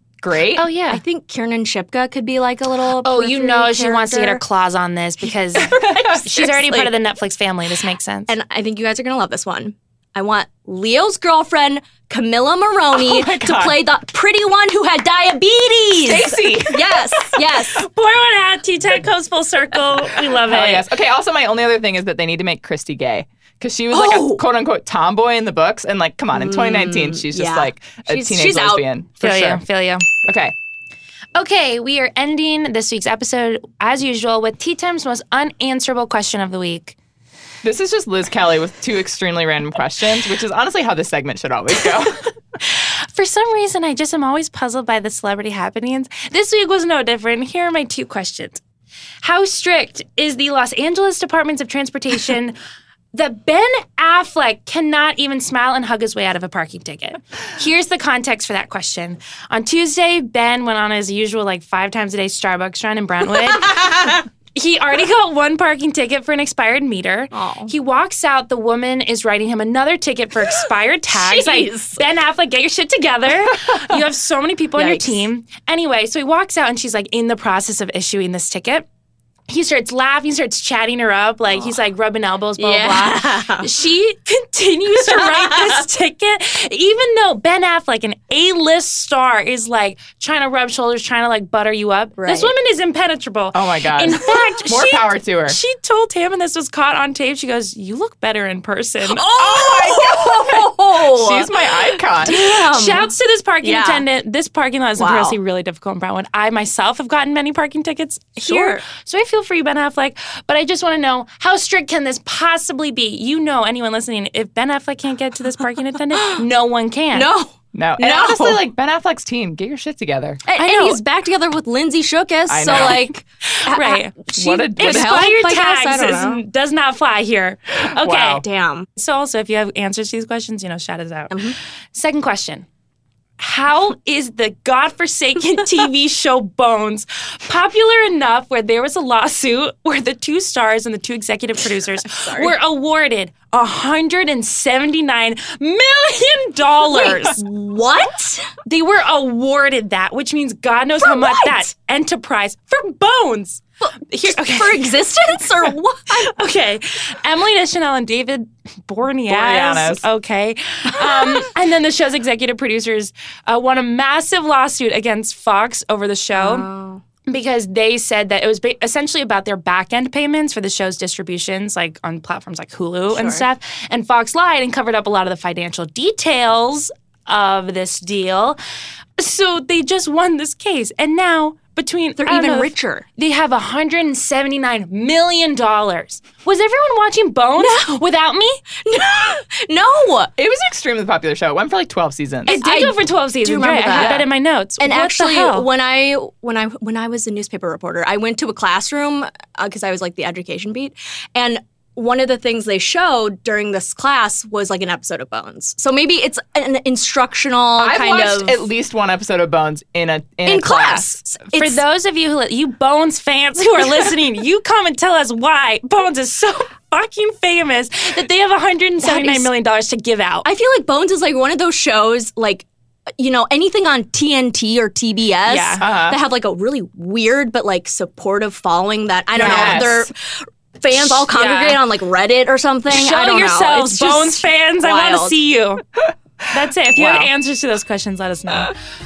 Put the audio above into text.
Great. Oh yeah. I think Kiernan Shipka could be like a little. Oh, you periphery know she wants to get her character. claws on this because she's already part of the Netflix family. This makes sense. and I think you guys are gonna love this one. I want Leo's girlfriend Camilla Maroney Oh my to God. play the pretty one who had diabetes. Stacey. yes, yes. Pour one out. Tea Tech goes full circle. We love Hell it. yes. Okay. Also, my only other thing is that they need to make Christy gay because she was like Oh. Mm, a quote unquote tomboy in the books, and like, come on, in 2019, she's just yeah. like a She's- teenage she's out. lesbian for Feel sure. you. Feel you. Okay. Okay, we are ending this week's episode as usual with Tea Time's most unanswerable question of the week. This is just Liz Kelly with two extremely random questions, which is honestly how this segment should always go. For some reason, I just am always puzzled by the celebrity happenings. This week was no different. Here are my two questions How strict is the Los Angeles Departments of Transportation? That Ben Affleck cannot even smile and hug his way out of a parking ticket. Here's the context for that question. On Tuesday, Ben went on his usual, like five times a day Starbucks run in Brentwood. he already got one parking ticket for an expired meter. Aw. He walks out. The woman is writing him another ticket for expired tags. Like Jeez. Ben Affleck, get your shit together. you have so many people on your Yikes. team. Anyway, so he walks out, and she's like in the process of issuing this ticket. He starts laughing, starts chatting her up, like he's like rubbing elbows, blah blah blah she continues to write this ticket, even though Ben Affleck, an A-list star, is like trying to rub shoulders, trying to like butter you up. Right. This woman is impenetrable. Oh my God. In fact, More she, power to her. She told him, and this was caught on tape. She goes, "You look better in person." Oh, She's my icon. damn. Shouts to this parking Yeah. attendant. This parking lot is Wow. notoriously really difficult in Brentwood. I myself have gotten many parking tickets here. Sure. So I feel for you, Ben Affleck. But I just want to know how strict can this possibly be? You know, anyone listening, if Ben Affleck can't get to this parking attendant, no one can. no. No. And No. honestly, like Ben Affleck's team, get your shit together. And, and know. he's back together with Lindsay Shookus. I So know. like, Right. she What a could dick. help, Expired I guess. I tags don't is- know. does not fly here. Okay. Wow. Damn. So also, if you have answers to these questions, you know, shout us out. Second question. How is the godforsaken TV show Bones popular enough where there was a lawsuit where the two stars and the two executive producers were awarded $179 million? What? They were awarded that, which means God knows how much what? that enterprise for Bones. Here, okay. For existence or what? Okay, Emily Deschanel and David Borneas. Boreanaz. Okay, um, and then the show's executive producers uh, won a massive lawsuit against Fox over the show because they said that it was ba- essentially about their back end payments for the show's distributions, like on platforms like Hulu and stuff. And Fox lied and covered up a lot of the financial details of this deal. So they just won this case, and now between They're I don't even know if- richer. They have 179 million dollars. Was everyone watching Bones without me? No. It was an extremely popular show. It went for like 12 seasons. It did I go for 12 seasons. remember right? I had that. that in my notes. And What the actually, hell? when I when I when I was a newspaper reporter, I went to a classroom because I was like the education beat, and one of the things they showed during this class was like an episode of Bones. So maybe it's an instructional I've kind watched of at least one episode of Bones in a in, in a class. class. for It's- those of you who li- you Bones fans who are listening, you come and tell us why Bones is so fucking famous that they have 179 million dollars to give out. I feel like Bones is like one of those shows, like you know anything on TNT or TBS Yeah. Uh-huh. that have like a really weird but like supportive following that I don't Yes. know their fans all Yeah. congregate on like Reddit or something. I Show don't know. yourselves, It's just- Bones fans. I want to wild. see you. That's it. If you have Wow. answers to those questions, let us know.